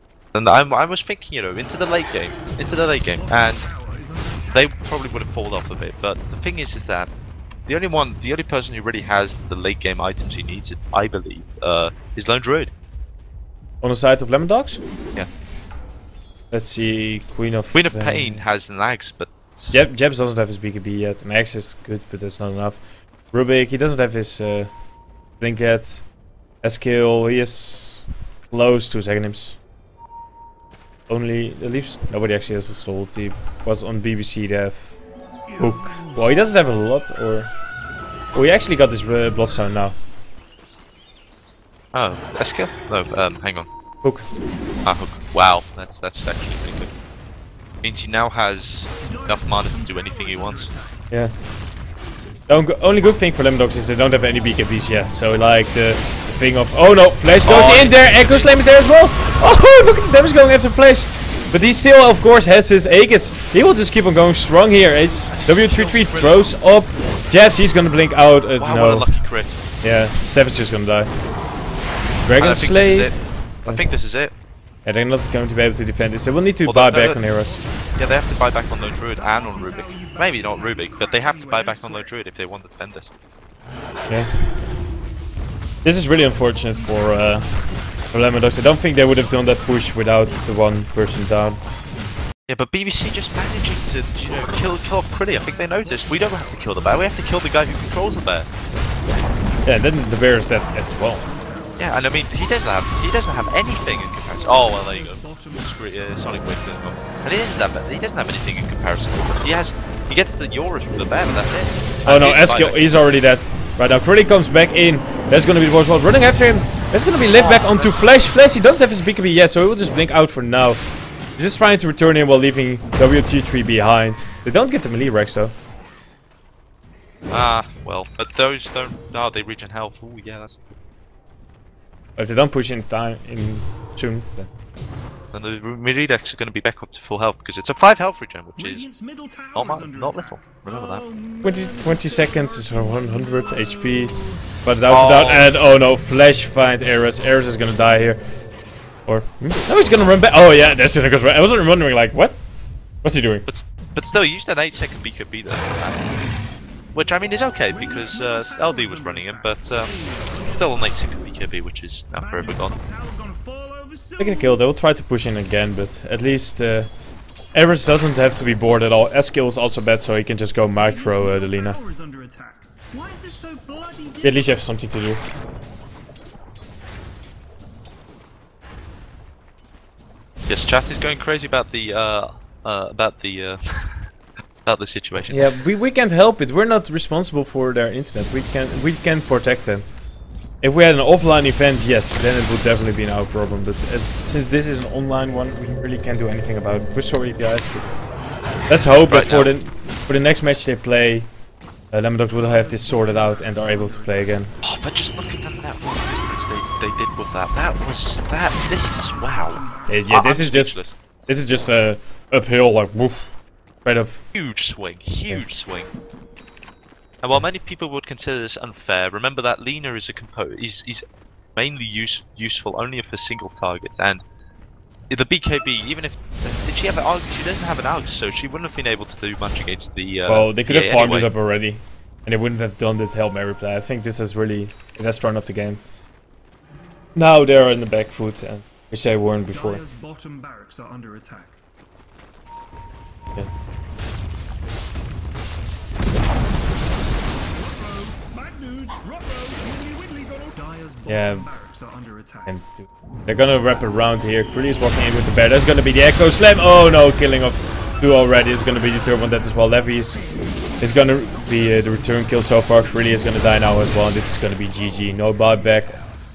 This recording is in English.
And I'm, I was thinking, you know, into the late game, into the late game, and Tower is under attack. they probably would have fallen off a bit. But the thing is, is that the only one, the only person who really has the late game items he needs, I believe, uh, is Lone Druid. On the side of Lemondogs? Yeah. Let's see, Queen of Queen of Pain. Pain has Nags, but Jeb, Jebs doesn't have his BKB yet. Max is good, but that's not enough. Rubick, he doesn't have his uh, Blink yet. Eskill, he is close to his Aghanim's. Only, the leaves, nobody actually has a soul team. Was on BBC, they have Hook. Well, he doesn't have a lot, or... Oh, he actually got this uh, Bloodstone now. oh, Eskill? No, um, hang on. Hook. Ah, Hook. Wow, that's that's actually pretty good. Means he now has enough mana to do anything he wants. Yeah. The only- good thing for Lemondogs is they don't have any BKBs yet. So like the, the thing of oh no, Flash goes Oh, in there, Echo Slam is there as well. Oh look at the damage going after Flash. But he still of course has his Aegis. He will just keep on going strong here. Eh, W33 throws up. Jabs, he's gonna blink out. Uh, Wow, no. what a lucky crit. Yeah, Steph is just gonna die. Dragon I think Slave. this is it. I think this is it. Yeah, they're not going to be able to defend this. They will need to Well, buy back on heroes. Yeah, they have to buy back on Lone Druid and on Rubick. Maybe not Rubick, but they have to buy back on Lone Druid if they want to defend it. Yeah. This is really unfortunate for uh, for Lemondogs. I don't think they would have done that push without the one person down. Yeah, but BBC just managing to you know, kill kill off Critty. I think they noticed. We don't have to kill the bear. We have to kill the guy who controls the bear. Yeah, and then the bear is dead as well. Yeah, and I mean he doesn't have he doesn't have anything in comparison. Oh well, there you go. Uh, Sonic Wind. And he doesn't have he doesn't have anything in comparison. He has he gets the Eurus from the bear, and that's it. Oh And no, Eskil, he's already dead. Right now, Critty comes back in. There's gonna be the running after him. There's gonna be lift back onto Flash. Flash, he doesn't have his BKB yet, so he will just blink out for now. Just trying to return him while leaving WT3 behind. They don't get the melee Rex though. Ah, well, but those don't. Oh, they regen health. Oh yeah, that's. If they don't push in time in soon, then And the Miridex are going to be back up to full health because it's a five health regen, which is Radiant's middle not, is mu- under not little. Remember that. Oh, 20, 20 seconds is 100 HP. But that's Oh. without and oh no, Flash find Eris. Eris is gonna die here. Or hmm? no, he's gonna run back. Oh yeah, that's gonna go. I wasn't wondering like what? What's he doing? But but still, you used an eight second BKB there, um, which I mean is okay because uh, LD was running him, but um, still an eight second BKB, which is now forever gone. They get killed. They will try to push in again, but at least uh, Eris doesn't have to be bored at all. Eskil is also bad, so he can just go micro uh, the Lina. Under attack. Why is this so bloody At least you have something to do. Yes, chat is going crazy about the uh, uh, about the uh, about the situation. Yeah, we, we can't help it. We're not responsible for their internet. We can we can protect them. If we had an offline event, yes, then it would definitely be our problem. But as, since this is an online one, we really can't do anything about it. We're sorry, guys. But let's hope Right that for now. the for the next match they play, uh, Lemondogs will have this sorted out and are able to play again. Oh, but just look at the network difference they, they did with that. That was that. This wow. Uh, yeah, I- this I'm is just this is just a uphill like woof, right up. huge swing, huge swing. And while many people would consider this unfair, remember that Lina is a compo is is mainly use, useful only for single targets, and the BKB, even if did she have an AUG? She doesn't have an AUG, so she wouldn't have been able to do much against the. Uh, well, they could have EA farmed anyway. it up already, and they wouldn't have done this Hail Mary play. I think this is really the has run of the game. Now they're in the back foot, and which they weren't before. Dire's bottom barracks are under attack. Yeah. Yeah. barracks are under attack. And do- they're gonna wrap around here. Pretty is walking in with the bear. There's gonna be the Echo Slam. Oh no, killing of two already is gonna be the third one that as well. Levy's is gonna be uh, the return kill so far. Pretty is gonna die now as well. And this is gonna be GG. No buyback.